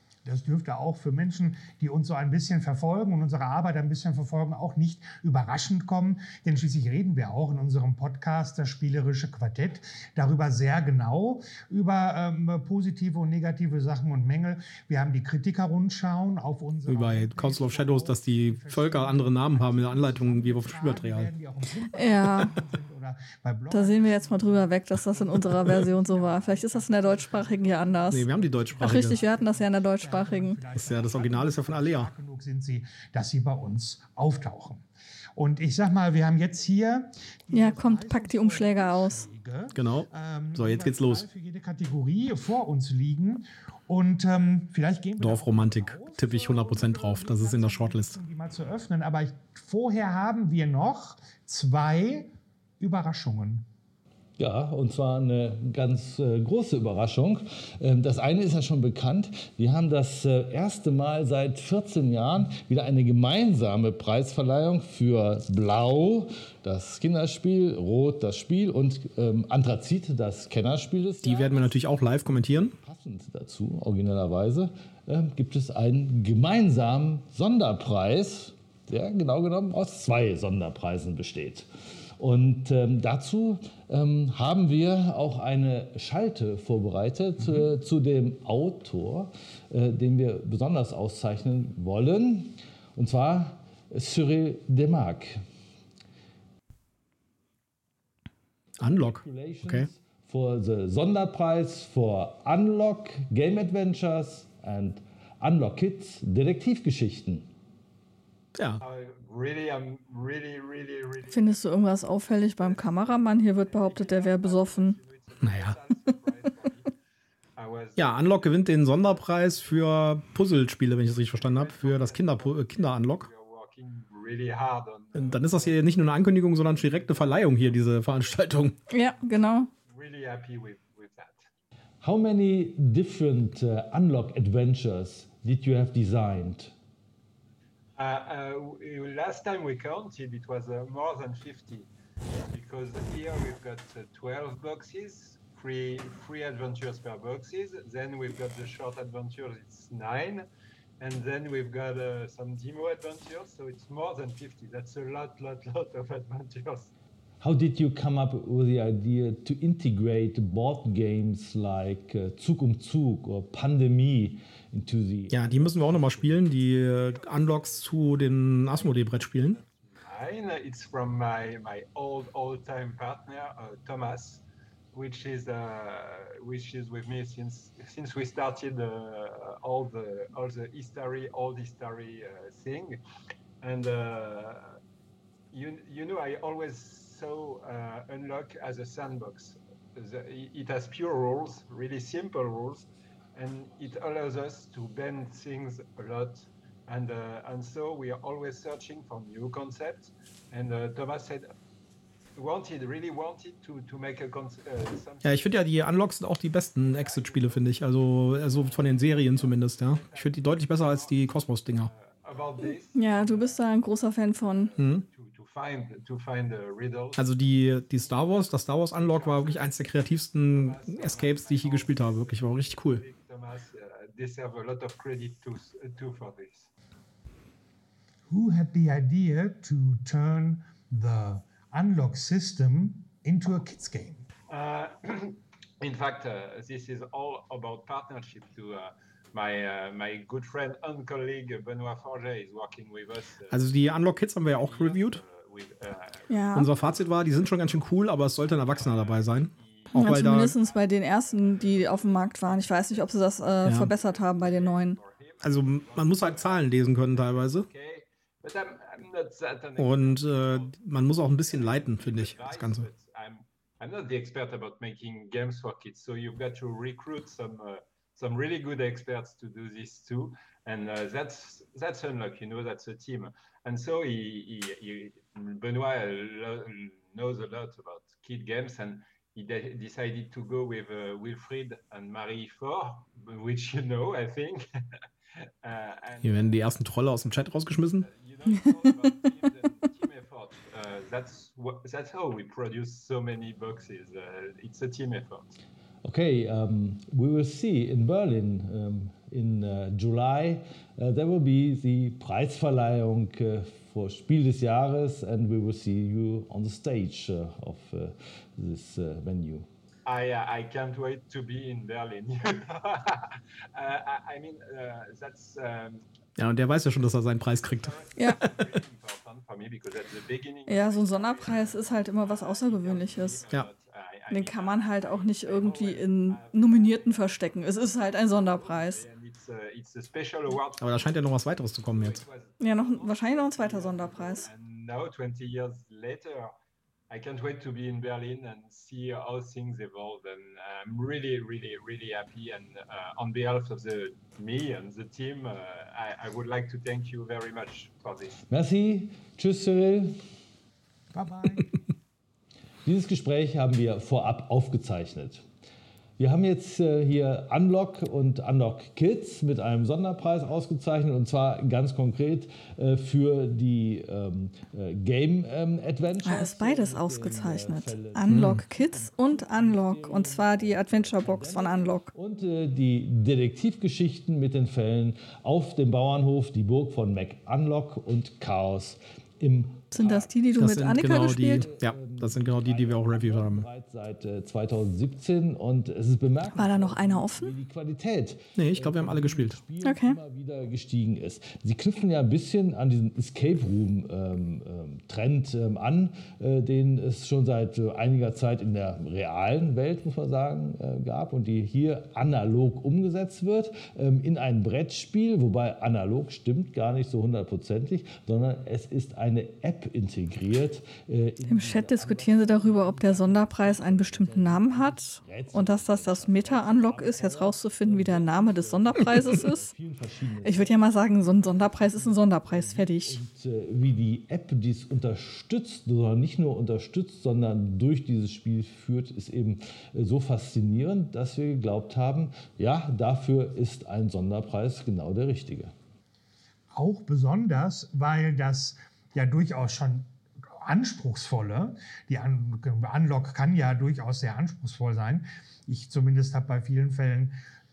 Das dürfte auch für Menschen, die uns so ein bisschen verfolgen und unsere Arbeit ein bisschen verfolgen, auch nicht überraschend kommen. Denn schließlich reden wir auch in unserem Podcast, das Spielerische Quartett, darüber sehr genau, über ähm, positive und negative Sachen und Mängel. Wir haben die Kritikerrundschauen auf unserer... Wie bei Council of Shadows, dass die Völker andere Namen haben in der Anleitung wie auf Spielmaterial. Ja. Da sehen wir jetzt mal drüber weg, dass das in unserer Version so war. Vielleicht ist das in der deutschsprachigen ja anders. Nee, wir haben die deutschsprachige. Ach richtig, wir hatten das ja in der deutschsprachigen. Das, ja, das Original ist ja von Alea. Genug sind sie, dass sie bei uns auftauchen. Und ich sag mal, wir haben jetzt hier. Ja, kommt, packt die Umschläge aus. Genau. Ähm, so, jetzt geht's los. Für jede Kategorie vor uns liegen. Und ähm, vielleicht gehen wir. Dorfromantik tippe ich 100% drauf. Das ist in der Shortlist. Um die mal zu öffnen. Aber ich, vorher haben wir noch zwei Überraschungen. Ja, und zwar eine ganz äh, große Überraschung. Ähm, das eine ist ja schon bekannt. Wir haben das äh, erste Mal seit 14 Jahren wieder eine gemeinsame Preisverleihung für Blau, das Kinderspiel, Rot, das Spiel und ähm, Anthrazit, das Kennerspiel des Die werden wir natürlich auch live kommentieren. Passend dazu, originellerweise, äh, gibt es einen gemeinsamen Sonderpreis, der genau genommen aus zwei Sonderpreisen besteht. Und ähm, dazu ähm, haben wir auch eine Schalte vorbereitet mhm. äh, zu dem Autor, äh, den wir besonders auszeichnen wollen, und zwar Cyril Demarc. Unlock. Okay. For the Sonderpreis for Unlock Game Adventures and Unlock Kids Detektivgeschichten. Ja. Findest du irgendwas auffällig beim Kameramann? Hier wird behauptet, der wäre besoffen. Naja. ja, Unlock gewinnt den Sonderpreis für Puzzlespiele, wenn ich das richtig verstanden habe, für das Kinder, äh, Kinder Unlock. Dann ist das hier nicht nur eine Ankündigung, sondern direkte Verleihung hier, diese Veranstaltung. Ja, genau. How many different uh, Unlock adventures did you have designed? Uh, uh, last time we counted, it was uh, more than 50 because here we've got 12 boxes, three three adventures per boxes. Then we've got the short adventures, it's nine, and then we've got uh, some demo adventures, so it's more than 50. That's a lot, lot, lot of adventures. How did you come up with the idea to integrate board games like uh, Zug um Zug or Pandemie. Ja, die müssen wir auch nochmal spielen, die äh, Unlocks zu den Asmodee-Brettspielen. It's from my, my old, old time partner, uh, Thomas, which is, uh, which is with me since, since we started uh, all, the, all the history, old history uh, thing. And uh, you, you know, I always saw uh, unlock as a sandbox. The, it has pure rules, really simple rules, and it allows us to bend things a lot. And, uh, and so we are always searching for new concepts. And uh, Thomas said, wanted, really wanted to, to make a concept. Uh, ja, ich finde ja, die Unlocks sind auch die besten Exit-Spiele, finde ich. Also, also von den Serien zumindest, ja. Ich finde die deutlich besser als die Cosmos-Dinger. Ja, du bist da ein großer Fan von. Mhm. Also die, die Star Wars, das Star Wars Unlock war wirklich eins der kreativsten Escapes, die ich je gespielt habe. Wirklich, war richtig cool. Who had the idea to turn the Unlock system into a kids game? Uh, in fact, uh, this is all about partnership to uh, my uh, my good friend and colleague Benoit Forget is working with us. Uh, Also die Unlock Kids haben wir ja auch reviewed. uh, with, uh, Ja. Unser Fazit war, die sind schon ganz schön cool, aber es sollte ein Erwachsener dabei sein. Auch Ja, weil da, zumindest bei den ersten, die auf dem Markt waren. Ich weiß nicht, ob sie das äh, verbessert haben bei den neuen. also man muss halt Zahlen lesen können teilweise. okay, but I'm, I'm not that an Und äh, man muss auch ein bisschen leiten, finde ich, das Ganze. I'm, I'm not the expert about making games for kids, so you've got to recruit some uh, some really good experts to do this too, and uh, that's that's unlock. You know, that's a team, and so he, he, he Benoit lo- knows a lot about kid games, and he de- decided to go with uh, Wilfried and Marie Faure, which you know, I think. uh, and, Hier werden die ersten Trolle aus dem Chat rausgeschmissen. Uh, that's what, that's how we produce so many boxes. Uh, it's a team effort. Okay, um, we will see in Berlin um, in uh, July. Uh, there will be the Preisverleihung uh, for Spiel des Jahres, and we will see you on the stage uh, of uh, this uh, venue. I uh, I can't wait to be in Berlin. uh, I, I mean, uh, that's um, Ja, und der weiß ja schon, dass er seinen Preis kriegt. Ja. very important for me because at the beginning. Ja, so ein Sonderpreis ist halt immer was Außergewöhnliches. Ja. Den kann man halt auch nicht irgendwie in Nominierten verstecken. Es ist halt ein Sonderpreis. Award. Aber da scheint ja noch was weiteres zu kommen jetzt. Ja, noch, wahrscheinlich noch ein zweiter Sonderpreis. And now, 20 years later, I can't wait to be in Berlin and see how things evolve. And I'm really, really, really happy. And uh, on behalf of the me and the team, uh, I, I would like to thank you very much for this. Merci, tschüss Cyril. Bye bye. Dieses Gespräch haben wir vorab aufgezeichnet. Wir haben jetzt äh, hier Unlock und Unlock Kids mit einem Sonderpreis ausgezeichnet und zwar ganz konkret äh, für die ähm, äh, Game ähm, Adventure. Da ist beides ausgezeichnet. Unlock Kids und Unlock. Und zwar die Adventure Box von Unlock. Und die Detektivgeschichten mit den Fällen auf dem Bauernhof, die Burg von Mac Unlock und Chaos im Sind das die, die du Das mit Annika genau gespielt? die, ja, das sind genau die, die wir auch reviewed haben. seit äh, 2017 und es ist bemerkenswert, War da noch einer offen? die Qualität Nee, ich glaube, wir haben alle gespielt. Spiel Okay. immer wieder gestiegen ist. Sie knüpfen ja ein bisschen an diesen Escape Room ähm, ähm, Trend ähm, an, äh, den es schon seit äh, einiger Zeit in der realen Welt, muss man sagen, äh, gab und die hier analog umgesetzt wird ähm, in ein Brettspiel, wobei analog stimmt gar nicht so hundertprozentig, sondern es ist eine App integriert. Äh, Im Chat diskutieren sie darüber, ob der Sonderpreis einen bestimmten Namen hat und dass das das Meta-Unlock ist, jetzt rauszufinden, wie der Name des Sonderpreises ist. Ich würde ja mal sagen, so ein Sonderpreis ist ein Sonderpreis, fertig. Und, äh, wie die App dies unterstützt, sondern nicht nur unterstützt, sondern durch dieses Spiel führt, ist eben äh, so faszinierend, dass wir geglaubt haben, ja, dafür ist ein Sonderpreis genau der richtige. Auch besonders, weil das ja durchaus schon anspruchsvolle, die Un Unlock kann ja durchaus sehr anspruchsvoll sein. Ich zumindest habe bei vielen Fällen